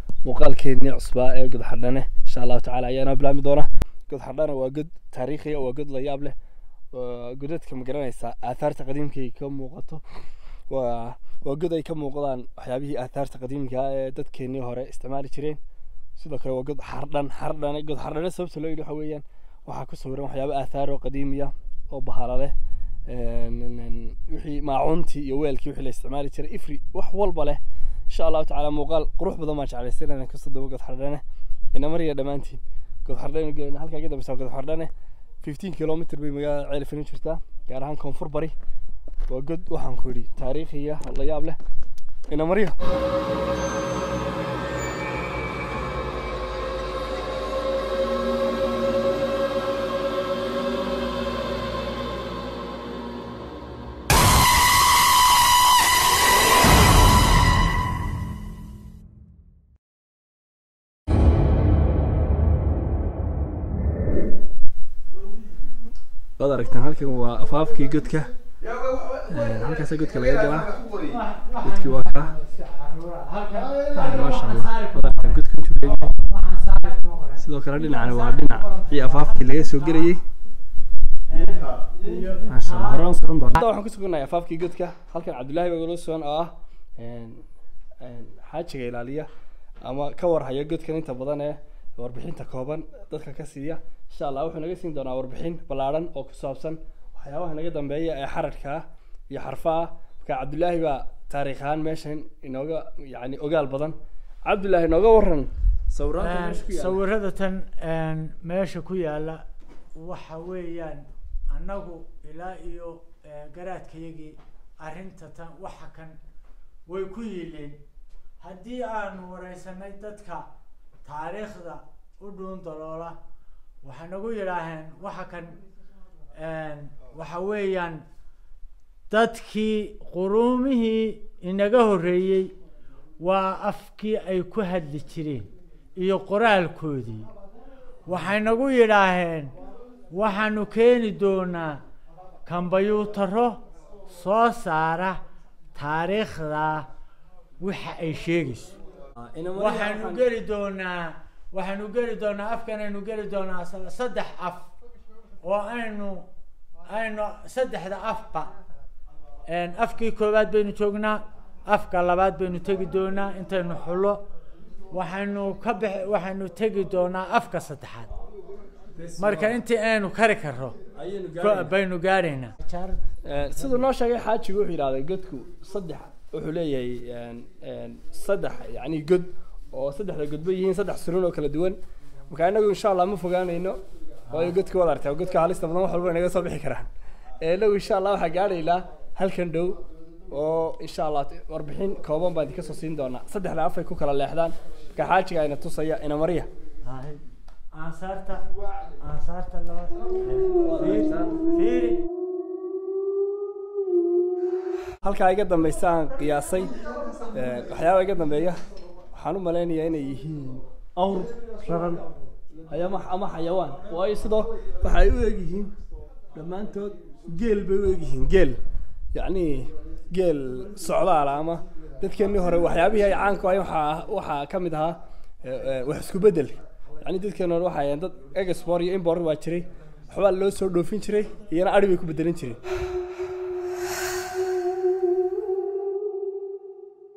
muuqaalkeennii cusbaa ee godxardhane insha allahu tacala ayaa inoo bilaabmi doona godxardhane waa god taariikhiya waa god la yaab leh godadka ma garanaysaa aathaarta qadiimka ka muuqato? Waa waa god ay ka muuqdaan waxyaabihii aathaarta qadiimka ah ee dadkeennii hore isticmaali jireen. Sidoo kale waa god xardhan xardhane god xardhane sababta loo yidhi waxa weeyaan. Waxaa ku sawiran waxyaabo aathaar oo qadiimiya oo bahala leh wixii maacuuntii iyo weelkii wixii la isticmaali jiray ifri wax walba leh insha allahu tacaala muuqaal qurux badan baan jeclaysan inaan kasoo dabo godxardhane ina mariya dhammaantiin godxardhane halkaa ka dambeysa godxardhane fifteen kilomitr bay magaalada ceelifin jirtaa gaar ahaan koonfur bari waa god waxaan ku yidhi taariikhiya la yaab leh ina mariya aragtaan halkan waa afaafkii godka. Halkaasa godka laga galaa godkii waa kaa maasha godka intuu leeyahay. Sidoo kale dhinacani waa dhinacii afaafkii laga soo gelayay waxaan ku sugannahay afaafkii godka. Halkan cabdullaahi baa golo sugan oo ah xaajiga ilaaliya ama ka warhaya godkan inta badan ee warbixinta kooban dadka ka siiya. Insha allah wuxuu naga siin doonaa warbixin ballaadhan oo ku saabsan waxyaabaha naga dambeeya ee xararka ah iyo xarfa ah marka cabdullaahi baa taariikh ahaan meeshan inooga yani ogaal badan. Cabdullaahi nooga waran sawiraanta meesha ku yaalla sawirada tan meesha ku yaalla waxa weeyaan annagu ilaa iyo garaadkayagii arrinta tan waxa kan way ku yiileen haddii aanu wareysanay dadka taariikhda u dhuun daloola waxay nagu yidhaaheen waxa kan waxa weeyaan dadkii quruumihii inaga horreeyey waa afkii ay ku hadli jireen iyo qoraalkoodii. Waxay nagu yidhaaheen waxaanu keeni doonaa kambayuutaro soo saara taariikhda waxa ay sheegayso waxaanu geli doonaa waxaanu geli doonaa afkan aynu geli doonaa saddex af. Oo aynu aynu saddexda afba afkii koowaad baynu joognaa afka labaad baynu tegi doonaa intaynu xulo waxaynu ka bix waxaynu tegi doonaa afka saddexaad. Marka intii aynu kari karro baynu gaadhaynaa siduu noo sheegay xaajigu wuxuu yidhahday godku saddex wuxuu leeyahay saddex yani god oo saddexda godba yihiin saddex sunuun oo kala duwan. Marka inagu insha allah ma fogaanayno. Waayo godka waad aragtaa godka halista badan wax walba inaga soo bixi karaan. Inagu insha allah waxaa gaadhaynaa halkan dhow oo insha allah warbixin kooban baan idinka soo siin doonaa. Saddexda afay ku kala leexdaan. Marka xaajiga ayna tusaya ina mariya. Aansaarta aansaarta laba halkaa iga dambaysa aan qiyaasay waxyaaba iga dambeeya. Waxaan u malaynayaa inay yihiin awr raran ama xayawaan. Waayo sidoo waxa u egyihiin dhammaantood geel bay u egyihiin geel. Yacni geel socdaala ama dadkeennii hore waxyaabihii ay caanku ahayn waxaa ka mid ahaa wax isku bedel. Yacni dadkeenni hore waxay ahayn dad export iyo import waa jiray. Waxbaa loo soo dhoofin jiray iyana adhi bay ku bedelin jireen